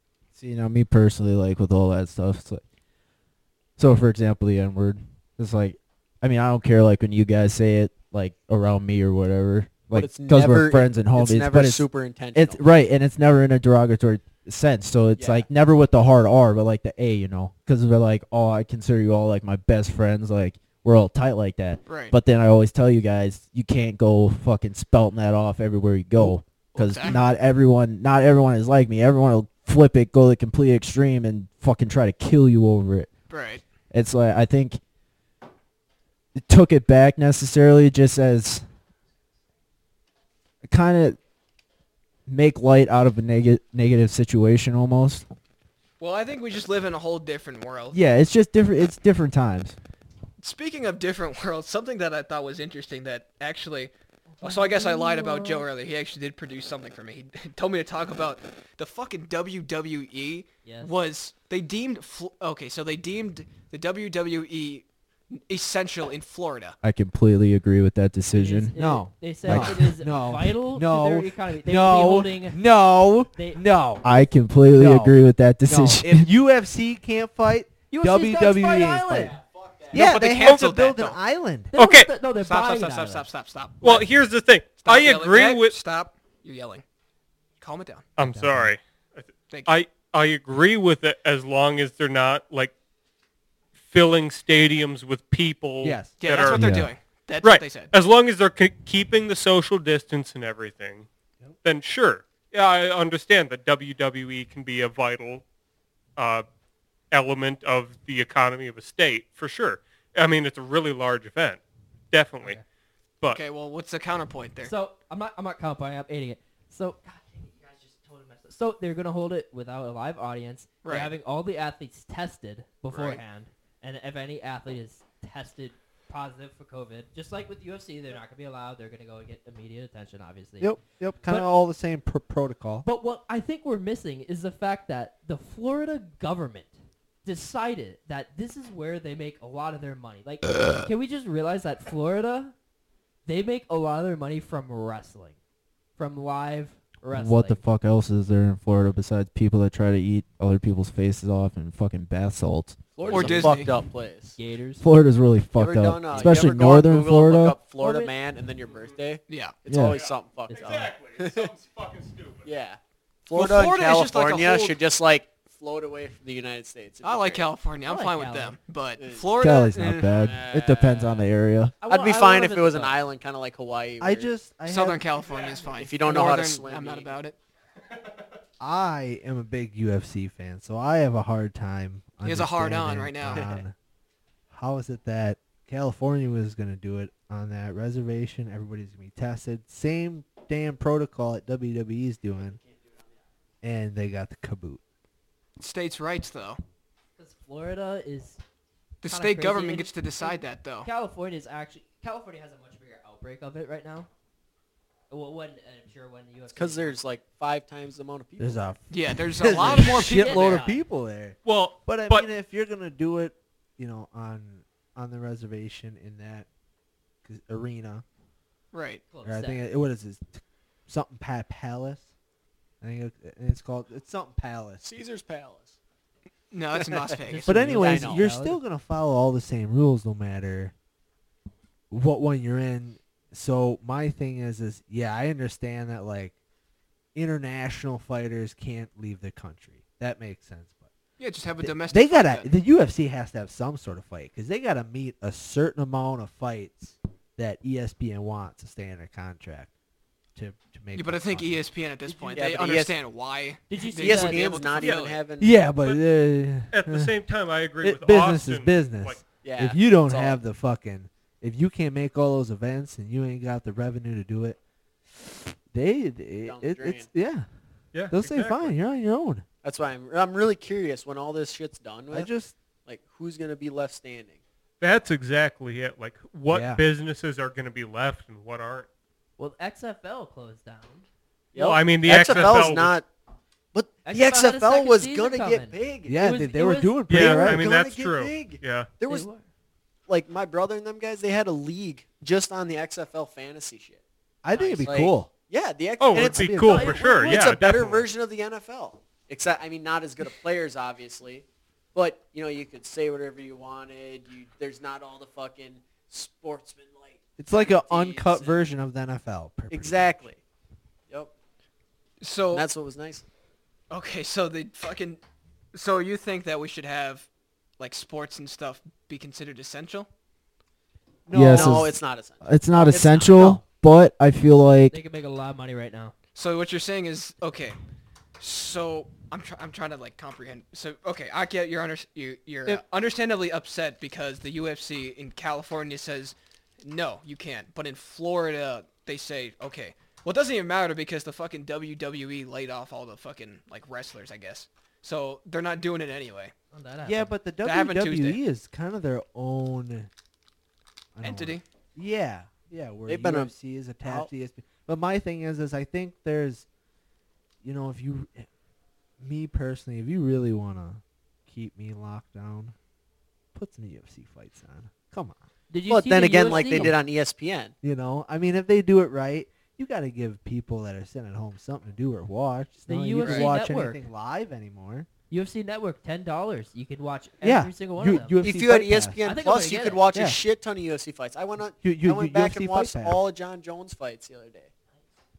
See, now me personally, like with all that stuff, it's like, so for example, the N word, it's like, I mean, I don't care like when you guys say it like around me or whatever, like it's because we're never- friends and it's homies, never but it's super It's right, and it's never in a derogatory sense. So it's like never with the hard R, but like the A, you know, because they're like, oh, I consider you all like my best friends, like we're all tight like that. Right. But then I always tell you guys, you can't go fucking spelting that off everywhere you go because Exactly. not everyone not everyone is like me everyone will flip it go to the complete extreme and fucking try to kill you over it Right. it's like i think it took it back necessarily just as kind of make light out of a neg- negative situation almost Well, I think we just live in a whole different world. yeah it's just different it's different times Speaking of different worlds, something that I thought was interesting that actually, so I guess I lied about Joe earlier. He actually did produce something for me. He told me to talk about the fucking WWE Yes. was they deemed Fl- okay, so they deemed the WWE essential in Florida. i completely agree with that decision It- They said Like- it is no, vital no, to their economy. They no, will be holding no, they, no. i completely No. agree with that No. decision If UFC can't fight, UFC's WWE got Fight ain't Island. fighting. No, Yeah, but they, they have to canceled that, build an though. island. They don't- Okay. they- No, they're Stop, buying stop, an stop, island. stop, stop, stop. Well, here's the thing. I yelling, agree Jack. with. Stop. You're yelling. Calm it down. I'm sorry. Thank you. I I agree with it as long as they're not like filling stadiums with people. Yes. Yeah, that that's are- what they're doing. That's right. what they said. As long as they're c- keeping the social distance and everything, then sure. Yeah, I understand that WWE can be a vital uh, element of the economy of a state for sure. I mean, it's a really large event, definitely. But Okay, well, what's the counterpoint there? So I'm not I'm not counterpointing. I'm aiding it. So God dang it, you guys just totally messed up. So they're gonna hold it without a live audience. Right. They're having all the athletes tested beforehand, and if any athlete is tested positive for COVID, just like with UFC, they're not gonna be allowed. They're gonna go and get immediate attention, obviously. Yep, yep. Kind of But- all the same pr- protocol. But what I think we're missing is the fact that the Florida government decided that this is where they make a lot of their money. Like, can we just realize that Florida, they make a lot of their money from wrestling, from live wrestling. What the fuck else is there in Florida besides people that try to eat other people's faces off and fucking bath salts? Florida's Or a Disney. fucked up place. Gators. Florida's really You fucked ever up, done, uh, you especially ever go on northern Google and look Florida. up Florida Well, it- man, and then your birthday. Yeah. It's Yeah. always something fucked up. Something's fucking stupid. Yeah. Well, Florida, Florida and is just like a California whole- should just like float away from the United States. It'd I be like great. California. I'm I like fine with Cali. them, but Uh, Florida. Cali's not eh. bad. It depends on the area. I I'd wa- be I fine love if it was an though. island, kind of like Hawaii. I where- just I Southern have, California is fine. If you don't know how to Northern, swim, I'm not you- about it. I am a big UFC fan, so I have a hard time. He has a hard on right understanding now. on how is it that California was going to do it on that reservation? Everybody's going to be tested. Same damn protocol that WWE's doing, and they got the kaboot. States' rights, though. 'Cause Florida is The kinda state crazy, government and- gets to and decide that, though. California is actually California has a much bigger outbreak of it right now. Well, when I'm sure when the UFC because there's like five times the amount of people. There's a Yeah, there's a there's lot more people. shitload there. of people there. Well, But I But- mean, if you're going to do it, you know, on on the reservation in that c- arena. Right. Or I think it, what is this? Something pa- Palace. I think it, it's called it's something Palace. Caesar's Palace. No, it's in Las Vegas. But anyways, you're still gonna follow all the same rules no matter what one you're in. So my thing is, is yeah, I understand that like international fighters can't leave the country. That makes sense. But Yeah, just have a they- domestic. They fight gotta the UFC has to have some sort of fight because they gotta meet a certain amount of fights that E ESPN wants to stay in their contract to to then. make. Yeah, but I it think E fun. ESPN at this point Yeah, they but ES understand why. Did you they see should that- be able ESPN's to not feel even it. having- Yeah, but, uh, at the same time, I agree it- with business Austin, is business. like- Yeah, if you don't that's all. have the fucking, if you can't make all those events and you ain't got the revenue to do it, they, they Down the it, drain. it's yeah, Yeah, they'll say exactly. fine, you're on your own. That's why I'm I'm really curious when all this shit's done with. I just like who's gonna be left standing. That's exactly it. Like, what Yeah. businesses are going to be left and what aren't? Well, XFL closed down. Well, I mean, the XFL XFL is was- not. But the XFL had a XFL second was season gonna coming. get big. Yeah, It was- they, they it were was- doing pretty Yeah, right. I mean, gonna that's get true. big. Yeah. There was like my brother and them guys. They had a league just on the XFL fantasy shit. I think it'd be Like, cool. Yeah, the X- Oh, and it'd it's- be cool for it's sure, It's yeah, a better definitely. version of the NFL. Except, I mean, not as good of players, obviously. But you know, you could say whatever you wanted. You, there's not all the fucking sportsman like. It's like an uncut version of the NFL. per- Exactly. Yep. So that's what was nice. Okay, so they fucking. So you think that we should have, like, sports and stuff be considered essential? No, yes, no, it's not essential. It's not essential, but I feel like They could make a lot of money right now. So what you're saying is okay. So I'm try- I'm trying to like comprehend. So okay, I get you're under- you you're uh, If- understandably upset because the UFC in California says no, you can't. But in Florida they say okay. Well, it doesn't even matter because the fucking WWE laid off all the fucking like wrestlers, I guess. So they're not doing it anyway. Yeah, but the E That happened Tuesday. WWE is kind of their own I don't entity. wanna- yeah, yeah, where They've been a- UFC is attached to E ESPN. But my thing is, is I think there's, you know, if you, me personally, if you really want to keep me locked down, put some UFC fights on. Come on. Did but then again, like they did on E E ESPN. You know, I mean, if they do it right, you got to give people that are sitting at home something to do or watch. It's The not like you can UFC watch Network. anything live anymore. UFC Network, ten dollars. You could watch every Yeah, single one you- of them. UFC if you had E Fight Pass. I ESPN think I'm Plus, gonna you get could it. watch Yeah. a shit ton of UFC fights. I went on, You- you- I went you- back UFC and Fight watched Pass. all of John Jones fights the other day.